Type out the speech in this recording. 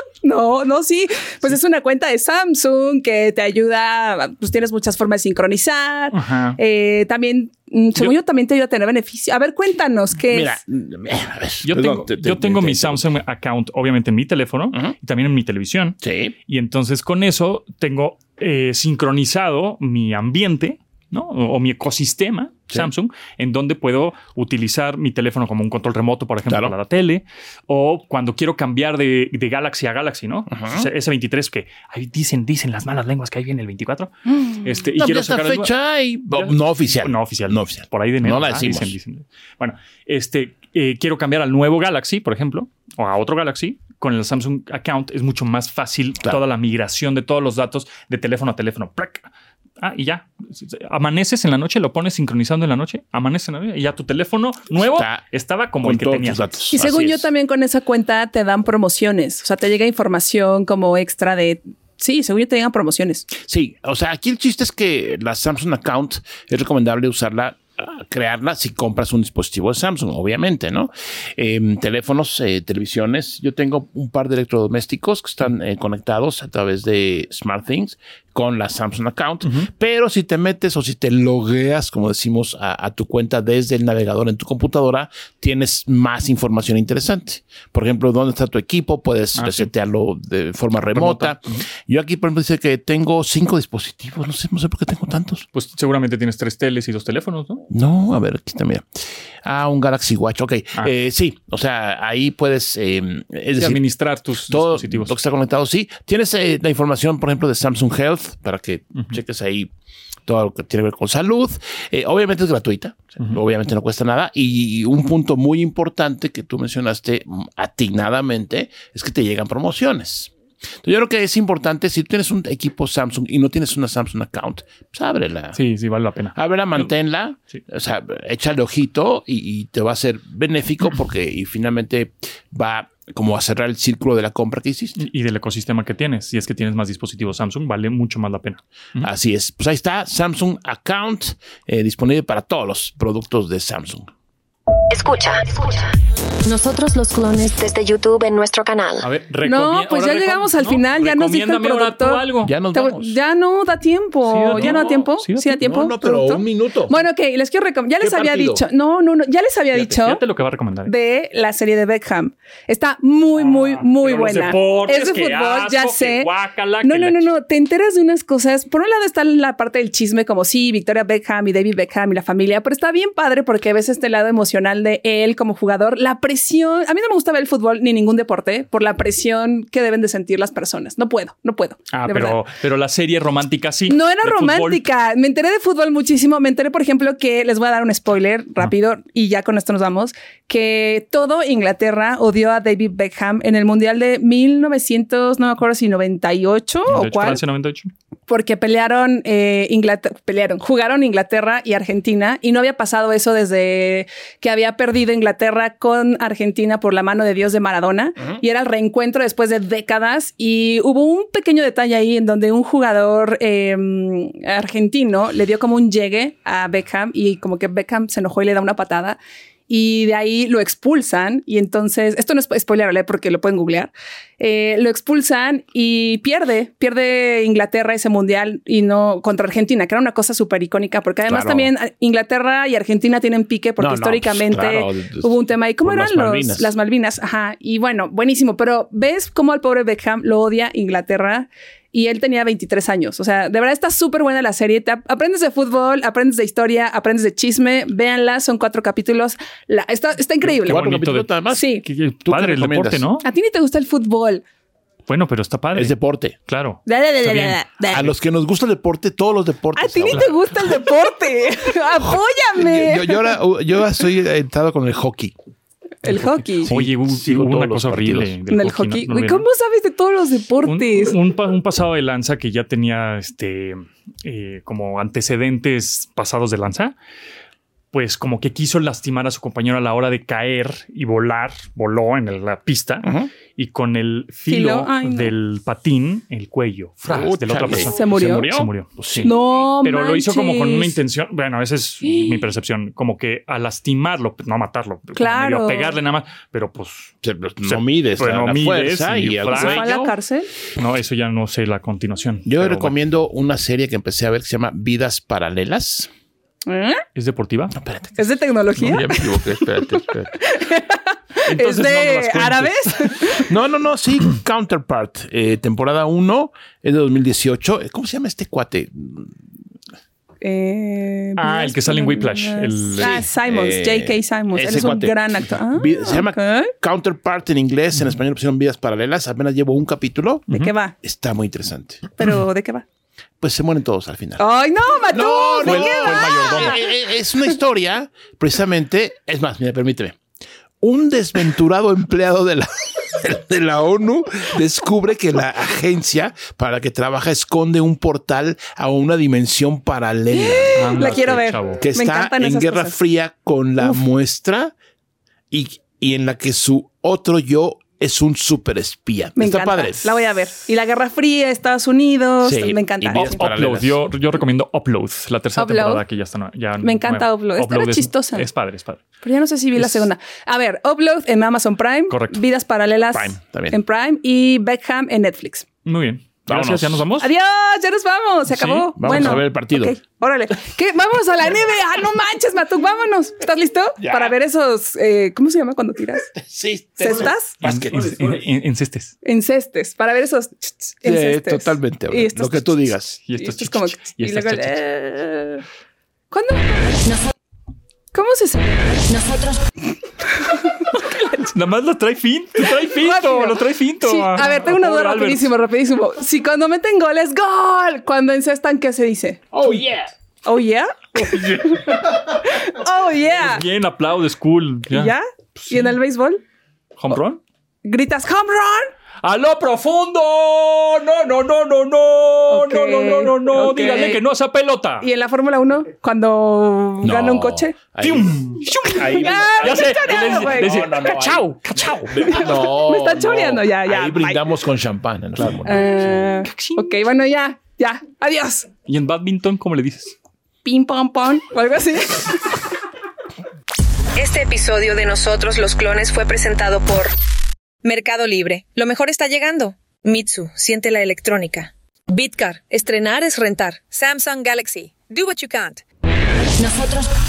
No, no, sí. Pues es una cuenta de Samsung que te ayuda, pues tienes muchas formas de sincronizar. Ajá. Eh, también, mm, según yo, también te ayuda a tener beneficio. A ver, cuéntanos qué Mira, es. Mm, eh, a ver, Yo perdón, tengo, te- te- yo tengo te- mi te- Samsung account, obviamente, en mi teléfono Ajá. y también en mi televisión. Sí. Y entonces con eso tengo eh, sincronizado mi ambiente, ¿no? O, o mi ecosistema Sí. Samsung, en donde puedo utilizar mi teléfono como un control remoto, por ejemplo, Claro. para la tele, o cuando quiero cambiar de, de Galaxy a Galaxy, ¿no? Ajá. Ese 23 que ahí dicen, dicen las malas lenguas que hay en el 24. Este, y Mm. No, quiero ya está sacar el- fecha y oh, Ya. no oficial. no oficial. No oficial. Por ahí de enero, No la ¿verdad? decimos. Dicen, dicen. Bueno, este, eh, quiero cambiar al nuevo Galaxy, por ejemplo, o a otro Galaxy. Con el Samsung account es mucho más fácil Claro. toda la migración de todos los datos de teléfono a teléfono. Plac. Ah, y ya. Amaneces en la noche, lo pones sincronizando en la noche, amaneces en la noche y ya tu teléfono nuevo Está estaba como con el que todos tenías. tus datos. Y Así según yo, es. también con esa cuenta te dan promociones. O sea, te llega información como extra de. Sí, según yo te llegan promociones. Sí, o sea, aquí el chiste es que la Samsung Account es recomendable usarla, ah, crearla si compras un dispositivo de Samsung, obviamente, ¿no? Em, teléfonos, eh, televisiones. Yo tengo un par de electrodomésticos que están eh, conectados a través de SmartThings con la Samsung Account, pero si te metes o si te logueas, como decimos, a, a tu cuenta desde el navegador en tu computadora, tienes más información interesante. Por ejemplo, dónde está tu equipo, puedes Ah, sí. resetearlo de forma remota. Yo aquí, por ejemplo, dice que tengo cinco dispositivos. No sé, no sé por qué tengo tantos. Pues seguramente tienes tres teles y dos teléfonos, ¿no? No, a ver, aquí está, mira. Ah, un Galaxy Watch. Ok. Ah. Eh, sí, o sea, ahí puedes. eh, es Y decir, administrar tus todo lo dispositivos. que está conectado, sí. Tienes eh, la información, por ejemplo, de Samsung Health para que cheques ahí todo lo que tiene que ver con salud. Eh, obviamente es gratuita, o sea, obviamente no cuesta nada. Y un punto muy importante que tú mencionaste mm, atinadamente es que te llegan promociones. Entonces, yo creo que es importante, si tú tienes un equipo Samsung y no tienes una Samsung account, pues ábrela. Sí, sí, vale la pena. Ábrela, manténla, Sí. o sea, échale ojito y, y te va a ser benéfico porque y finalmente va como a cerrar el círculo de la compra que hiciste. Y y del ecosistema que tienes. Si es que tienes más dispositivos Samsung, vale mucho más la pena. Así es. Pues ahí está Samsung Account eh, disponible para todos los productos de Samsung. Escucha, escucha. Nosotros los clones desde YouTube en nuestro canal. A ver, No, pues ya llegamos al final, ya nos dijo el recomiéndame ahora tú productor. algo. Ya nos Oh, Te- vamos. Ya no da tiempo. Sí, da ya no da tiempo. tiempo. Sí, da Sí, da tiempo. No, no, pero productor? un minuto. Bueno, ok, les quiero recomendar. Ya les ¿Qué había partido? dicho. No, no, no. Ya les había Fíjate, dicho fíjate lo que va a recomendar. de la serie de Beckham. Está muy, muy, muy pero los buena. Ah, deportes, es de que fútbol, asco, ya que sé. guácala, no, que la no, no, no. Te enteras de unas cosas. Por un lado está la parte del chisme, como sí, Victoria Beckham y David Beckham y la familia, pero está bien padre porque ves este lado emocional personal de él como jugador, la presión, a mí no me gusta ver el fútbol ni ningún deporte por la presión que deben de sentir las personas. No puedo, no puedo. Ah, de verdad. pero, pero la serie romántica sí. No era de fútbol. romántica. Me enteré de fútbol muchísimo. Me enteré, por ejemplo, que les voy a dar un spoiler rápido y ya con esto nos vamos. Que todo Inglaterra odió a David Beckham en el mundial de 1900, no me acuerdo si 98 De o hecho, cuál, Francia 98. porque pelearon eh, Inglaterra, pelearon, jugaron Inglaterra y Argentina y no había pasado eso desde que había perdido Inglaterra con Argentina por la mano de Dios de Maradona y era el reencuentro después de décadas y hubo un pequeño detalle ahí en donde un jugador eh, argentino le dio como un llegue a Beckham y como que Beckham se enojó y le da una patada y de ahí lo expulsan y entonces esto no es spoilerable porque lo pueden googlear eh, lo expulsan y pierde pierde Inglaterra ese mundial y no contra Argentina que era una cosa súper icónica porque además Claro. también ah, Inglaterra y Argentina tienen pique porque No, no, históricamente pues, claro, hubo un tema y cómo por eran las los- Malvinas. las Malvinas ajá y bueno buenísimo pero ves cómo al pobre Beckham lo odia Inglaterra y él tenía 23 años. O sea, de verdad está súper buena la serie. Te ap- aprendes de fútbol, aprendes de historia, aprendes de chisme. Véanla, son cuatro capítulos. La, está, está increíble. Qué Cuatro bonito capítulos de- además. Sí. Ah. Qué- qué qué padre el recomiendas? deporte, ¿no? A ti ni te gusta el fútbol. Bueno, pero está padre. Es deporte. Claro. Da, da, da, Está da, bien. da, da. A los que nos gusta el deporte, todos los deportes. A ti ni ahora. te gusta el deporte. Apóyame. Yo, yo, yo ahora, yo ahora estoy entrado con el hockey. el hockey. Sí, Oye, hubo- sigo hubo todos una los cosa horrible. partidos. del En el hockey. ¿no? Güey, ¿No vieron? ¿Cómo sabes de todos los un, deportes? un pa- un pasado de lanza que ya tenía este eh, como antecedentes pasados de lanza, pues como que quiso lastimar a su compañero a la hora de caer y volar, voló en el- la pista y con el filo, Ah. Filo, ay, no. del patín, el cuello fras, de la otra Úchale. persona. ¿Se murió? Se murió. Pues Sí. no, Pero lo hizo como con una manches. intención. Bueno, esa es mi percepción. Como que a lastimarlo, no a matarlo, como Claro. medio a pegarle nada más. Pero pues, Se- pues no Se- mides pero la, no la mides fuerza y y el flaco. ¿Se fue a la cuello. cárcel? no, eso ya no sé la continuación. Yo Pero, recomiendo una serie que empecé a ver que se llama Vidas Paralelas. ¿Eh? bueno, ¿Es deportiva? Espérate. ¿Es de tecnología? No, ya me equivoqué, espérate, espérate. ¿Es Entonces no me las de cuentes. árabes? No, no, no, sí, Counterpart, eh, temporada 1, es de 2018. ¿Cómo se llama este cuate? Eh, Ah, el que sale en Whiplash, el- ah, Sí. Simons, Eh, J.K. Simons. Él ese es un cuate. gran actor. Ah, Vi- se llama ok. ¿De Counterpart en inglés, en español pusieron Vidas Paralelas, apenas llevo un capítulo. qué va? Está muy interesante. ¿Pero de qué va? Pues se mueren todos al final. ¡Ay, no, Matú! No, ¿de no, qué fue el va? mayordomo. Eh, eh, Es una historia, precisamente. Es más, mira, permíteme. Un desventurado empleado de la, de la ONU descubre que la agencia para la que trabaja esconde un portal a una dimensión paralela Ándate, quiero ver. chavo. que Me está encantan en esas Guerra cosas. Fría con la muestra y, y en la que su otro yo es un superespía. Me está encanta. padre. La voy a ver. Y la Guerra Fría, Estados Unidos. Sí, Me encanta. y vidas Sí. Upload, paralelas. yo, yo recomiendo Upload, la tercera Upload. temporada que ya está. nue- Ya Me encanta nueva. Upload, esta era es- chistosa. Es padre, es padre. Pero ya no sé si vi la Es- segunda. A ver, Upload en Amazon Prime. Correcto. Vidas Paralelas Prime, está bien. en Prime. Y Beckham en Netflix. Muy bien. Gracias, Vámonos. ya nos vamos. Adiós, ya nos vamos. Se Sí, acabó. vamos bueno, a ver el partido. ok, órale. ¿Qué? Vamos a la NBA. No manches, Matuk, vámonos. ¿Estás listo? Ya. Para ver esos. eh, ¿Cómo se llama cuando tiras? Sí, ¿Cestas? En- en- en- Encestes. Encestes. Para ver esos. Sí, encestes. totalmente. este? Y Lo estos- que tú digas. Y Y esto esto es como. Y Y esto es luego, ch- ch- eh, ¿Cuándo? ¿Cómo se celebra? Nosotros Nada más lo trae fin. Lo trae finto. Rápido. Lo trae finto. Sí, a ver, tengo una duda Pobre Albert. rapidísimo, rapidísimo. Si cuando meten goles, gol. Cuando encestan, ¿qué se dice? Oh, yeah. Oh yeah. oh yeah. Bien, aplaudes, cool. ¿Y Ya. Pues ya? ¿Y en el béisbol? Home run. Gritas home run. ¡A lo profundo! No, no, no, no, no. Ok, No, no, no, no, no. ok. Dígale que no a esa pelota. ¿Y en la Fórmula 1 cuando gana un coche? Ahí- ¡Tium! ahí- Ah, Ya me sé. están choreando, le- güey. le- le- No, no, no, Cachao, cachao. No, Me están choreando, ya, ya, Ahí bye. brindamos con champán. en Fórmula uno. Ah, ok, bueno, ya, ya. Adiós. ¿Y en badminton cómo le dices? Pim, pam, pam. O algo así. Este episodio de Nosotros los Clones fue presentado por Mercado Libre. Lo mejor está llegando. Mitsu, siente la electrónica. Bitcar, estrenar es rentar. Samsung Galaxy, do what you can't. Nosotros